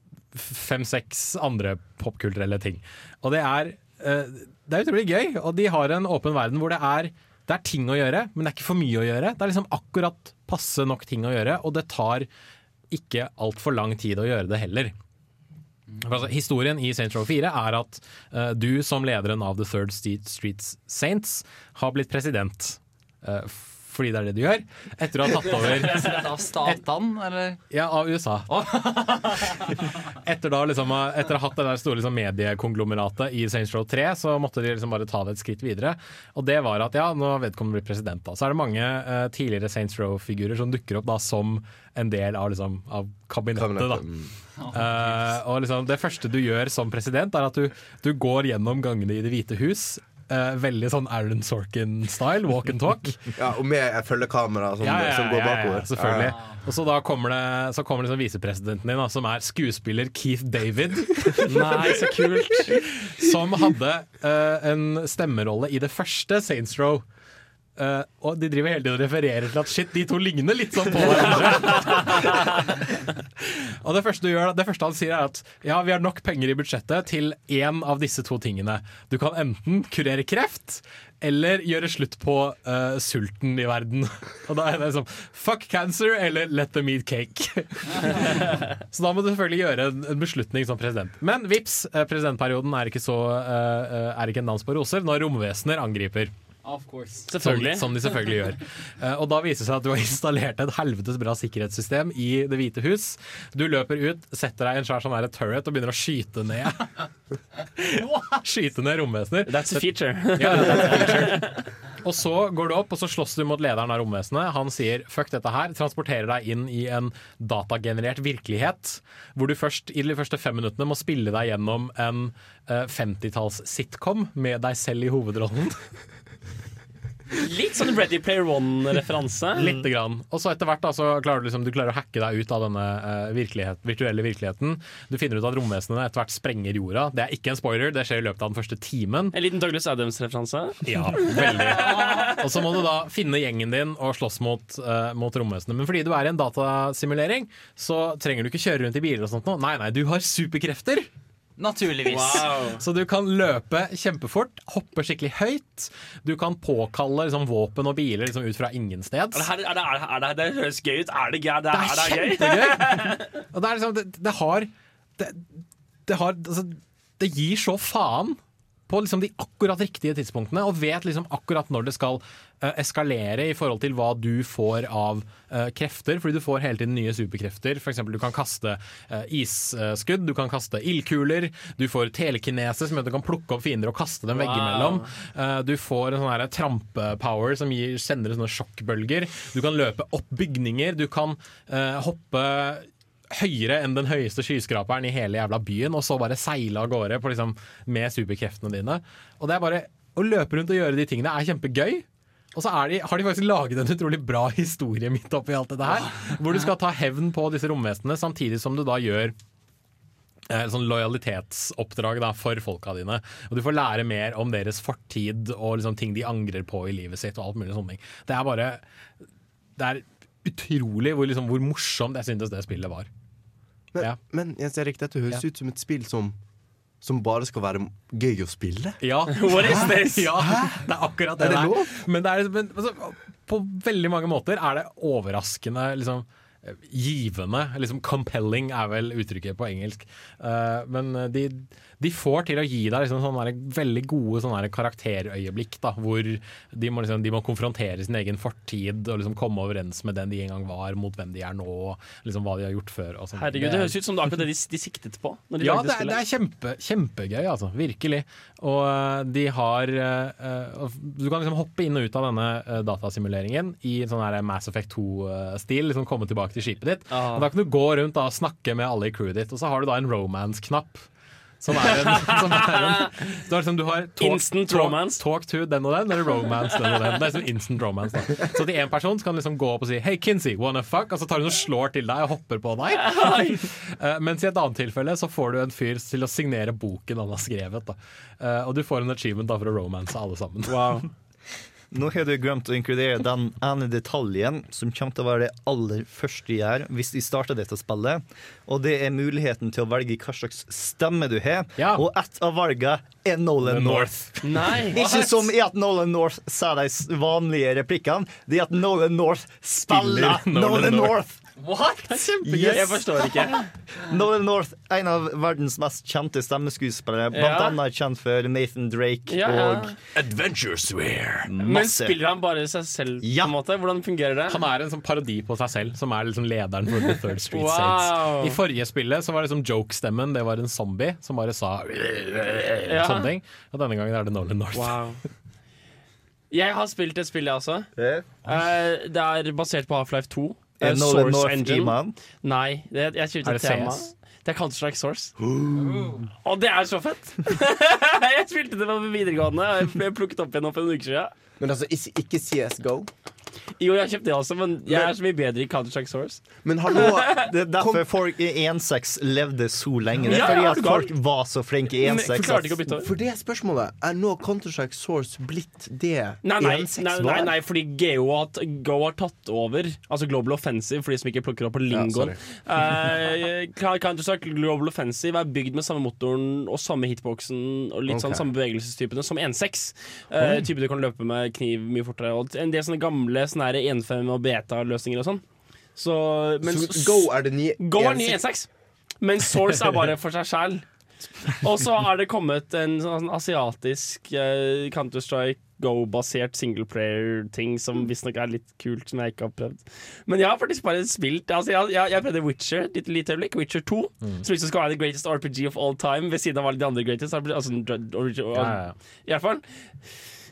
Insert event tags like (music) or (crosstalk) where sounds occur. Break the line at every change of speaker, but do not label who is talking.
fem-seks andre popkulturelle ting. Og det er, uh, det er utrolig gøy, og de har en åpen verden hvor det er, det er ting å gjøre, men det er ikke for mye å gjøre. Det er liksom akkurat passe nok ting å gjøre, og det tar ikke altfor lang tid å gjøre det heller. For Altså, historien i Saints Row 4 er at uh, du som lederen av The Third Street Saints har blitt president. eh, fordi det er det du gjør. Etter å ha tatt over
President av statene, eller?
Ja, av USA. Etter, da, liksom, etter å ha hatt det der store liksom, mediekonglomeratet i Saints Row 3, så måtte de liksom bare ta det et skritt videre. Og det var at ja, nå vedkommende blir president. da Så er det mange uh, tidligere Saints Row-figurer som dukker opp da som en del av, liksom, av kabinettet. da Eh, og liksom, Det første du gjør som president, er at du, du går gjennom gangene i Det hvite hus. Eh, veldig sånn Aaron Sorkin-style, walk and talk. (laughs)
Ja, og med følgekamera som,
Ja, ja,
som går bakover.
selvfølgelig. Og så da kommer det Så kommer liksom visepresidenten din, da, som er skuespiller Keith David. (laughs)
Nei, så kult.
som hadde uh, en stemmerolle i det første Saints Row. Eh, og de driver hele tiden og refererer til at shit, de to ligner litt sånn på (laughs) hverandre. og det første, du gjør, det første han sier, er at ja, vi har nok penger i budsjettet til én av disse to tingene. Du kan enten kurere kreft eller gjøre slutt på uh, sulten i verden. (laughs) Og da er det sånn fuck cancer eller let them eat cake. (laughs) så da må du selvfølgelig gjøre en, beslutning som president. Men vips, eh, presidentperioden er ikke, så, eh, er ikke en dans på roser når romvesener angriper.
Of course.
Selvfølgelig.
Som, som de selvfølgelig gjør. (laughs) Eh, og da viser det seg at du har installert et helvetes bra sikkerhetssystem i Det hvite hus. Du løper ut, setter deg i en svær sånn turret og begynner å skyte ned (laughs) Skyte ned romvesener.
That's a feature.
Ja, that's a (laughs) feature. Og så går du opp og så slåss du mot lederen av romvesenet. Han sier 'fuck dette her', transporterer deg inn i en datagenerert virkelighet. Hvor du først i de første fem minuttene må spille deg gjennom en uh, 50-talls-sitcom med deg selv i hovedrollen.
Litt sånn Ready Player One-referanse.
Lite grann. Og så etter hvert da, så klarer du, liksom, du klarer å hacke deg ut av denne uh, virkelighet, virtuelle virkeligheten. Du finner ut at romvesenene etter hvert sprenger jorda. Det er ikke en spoiler, det skjer i løpet av den første timen.
En liten Douglas Adams-referanse.
Ja, veldig. Og så må du da finne gjengen din og slåss mot, uh, mot romvesenene. Men fordi du er i en datasimulering, så trenger du ikke kjøre rundt i biler og sånt nå. Nei, nei, du har superkrefter.
Naturligvis.
Så du kan løpe kjempefort, hoppe skikkelig høyt. Du kan påkalle liksom, våpen og biler liksom, ut fra ingen sted.
Er det, er det, det, det, det høres gøy ut. Er det gøy? Det er,
Det er
det
kjempegøy! (laughs) Og det er liksom Det, det har det, det har altså, Det gir så faen på liksom de akkurat riktige tidspunktene, og vet liksom akkurat når det skal uh, eskalere i forhold til hva du får av uh, krefter, fordi du får hele tiden nye superkrefter. Eksempel, du kan kaste uh, isskudd, du kan kaste ildkuler, du får telekinese, som gjør at du kan plukke opp fiender og kaste dem
Wow.
veggimellom. Du får en sånn trampepower som gir, sender sånne sjokkbølger. Du kan løpe opp bygninger, du kan hoppe høyere enn den høyeste skyskraperen i hele jævla byen, og så bare seile av gårde på, liksom, med superkreftene dine. Og det er bare Å løpe rundt og gjøre de tingene er kjempegøy. Og så de, har de faktisk laget en utrolig bra historie midt oppi alt dette her. Hvor du skal ta hevn på disse romvesenene, samtidig som du da gjør eh, sånn lojalitetsoppdrag da, for folka dine. Og Du får lære mer om deres fortid og liksom, ting de angrer på i livet sitt. og alt mulig sånne ting. Det er bare Det er utrolig hvor, liksom, hvor morsomt jeg syntes det spillet var.
Men,
Ja.
men Jens Erik, dette høres
Ja.
ut som et spill som som bare skal være gøy å spille?
Ja.
What is this?
ja, det er akkurat det
Er det lov?
Men, det er, men altså, på veldig mange måter er det overraskende liksom, eh, givende. Liksom 'compelling' er vel uttrykket på engelsk. Uh, men de, de får til å gi deg liksom sånne veldig gode sånne karakterøyeblikk, da, hvor de må, liksom, de må konfrontere sin egen fortid og liksom komme overens med den de en gang var, mot hvem de er nå, og liksom hva de har gjort før. Og.
Herregud, det høres ut som det er akkurat det de, de siktet på. De
ja, det det er kjempe, kjempegøy, altså. Virkelig. Og eh, de har eh, Du kan liksom hoppe inn og ut av denne eh, datasimuleringen i sånn her Mass Effect 2-stil. Liksom komme tilbake til skipet ditt.
Ah.
Og da kan du gå rundt da, og snakke med alle i crewet ditt, og så har du da en romance-knapp. Som er en, (laughs) som er en du har, liksom, du har talk,
Instant
talk,
romance.
talk to den og den, eller romance den og den. Det er som instant romance da. Så til én person så kan du liksom gå opp og si 'Hey, Kinsey, wanna fuck?' Og så tar hun og slår til deg og hopper på deg. (laughs) Eh, mens i et annet tilfelle så får du en fyr til å signere boken han har skrevet. Da. Eh, og du får en achievement da for å romance alle sammen.
Nå har du glemt å inkludere den ene detaljen som kommer til å være det aller første jeg gjør hvis vi starter dette spillet. Og det er muligheten til å velge hva slags stemme du har. Og ett av valgene er Nolan North.
Nei, (laughs)
Ikke som i at Nolan North sa de vanlige replikkene. Det er at Nolan North spiller
Spiller Nolan
Nolan
North.
North.
What?
Yes.
Jeg forstår ikke. (laughs)
Nolan North, en av verdens mest kjente stemmeskuespillere. Blant
Ja.
annet kjent for Nathan Drake
Ja, ja.
og
Adventure Swear.
Men spiller han bare seg selv, på en måte? Hvordan fungerer det?
Han er en sånn parodi på seg selv, som er liksom lederen for The Third Street
Wow.
States. I forrige spillet så var det liksom joke-stemmen, det var en zombie som bare sa
Ja.
sånne ting. Og denne gangen er det Nolan North.
Wow. Jeg har spilt et spill, jeg også. Eh, det er basert på Half-Life 2. Eh, Source
North
Engine.
E-man?
Nei, det, jeg kjøpte
Er det
tema.
CS?
Det er Counter-Strike Source. (gasps) Og det er så fett! (laughs) jeg spilte det på videregående. og Jeg plukket opp igjen for en uke siden.
Men altså, ikke, ikke CSGO?
Jo, jeg kjøpte det også, men jeg er så mye bedre i Counter-Strike Source.
Men hallo (laughs)
Det er derfor folk i 1.6 levde så lenge. Det er fordi at folk var så flinke i 1.6.
forklarte ikke å bytte over.
For det spørsmålet. Er nå Counter-Strike Source blitt det
Nei, nei,
1.6
nei, nei, nei fordi GO har, Go har tatt over. Altså Global Offensive, for de som ikke plukker opp på lingoen. Eh, Counter-Strike Global Offensive er bygd med samme motoren og samme hitboxen og litt sånn samme bevegelsestypene som 1.6. Uh, type du kan løpe med kniv mye fortere. Og en del sånne gamle sånne her 1.5 og beta-løsninger og sånn. Så, men
Så Go er det nye
Go er ny 1.6, men Source er bare for seg sjæl. Og så er det kommet en sånn asiatisk uh, Counter-Strike Go-basert singleplayer-ting som visstnok er litt kult, som jeg ikke har prøvd. Men jeg har faktisk bare spilt Altså Jeg, jeg, jeg prøvde Witcher et lite øyeblikk. Witcher 2. Som liksom skal være the greatest RPG of all time, ved siden av alle de andre greatest. Altså,
Ja, ja, ja.
I hvert fall.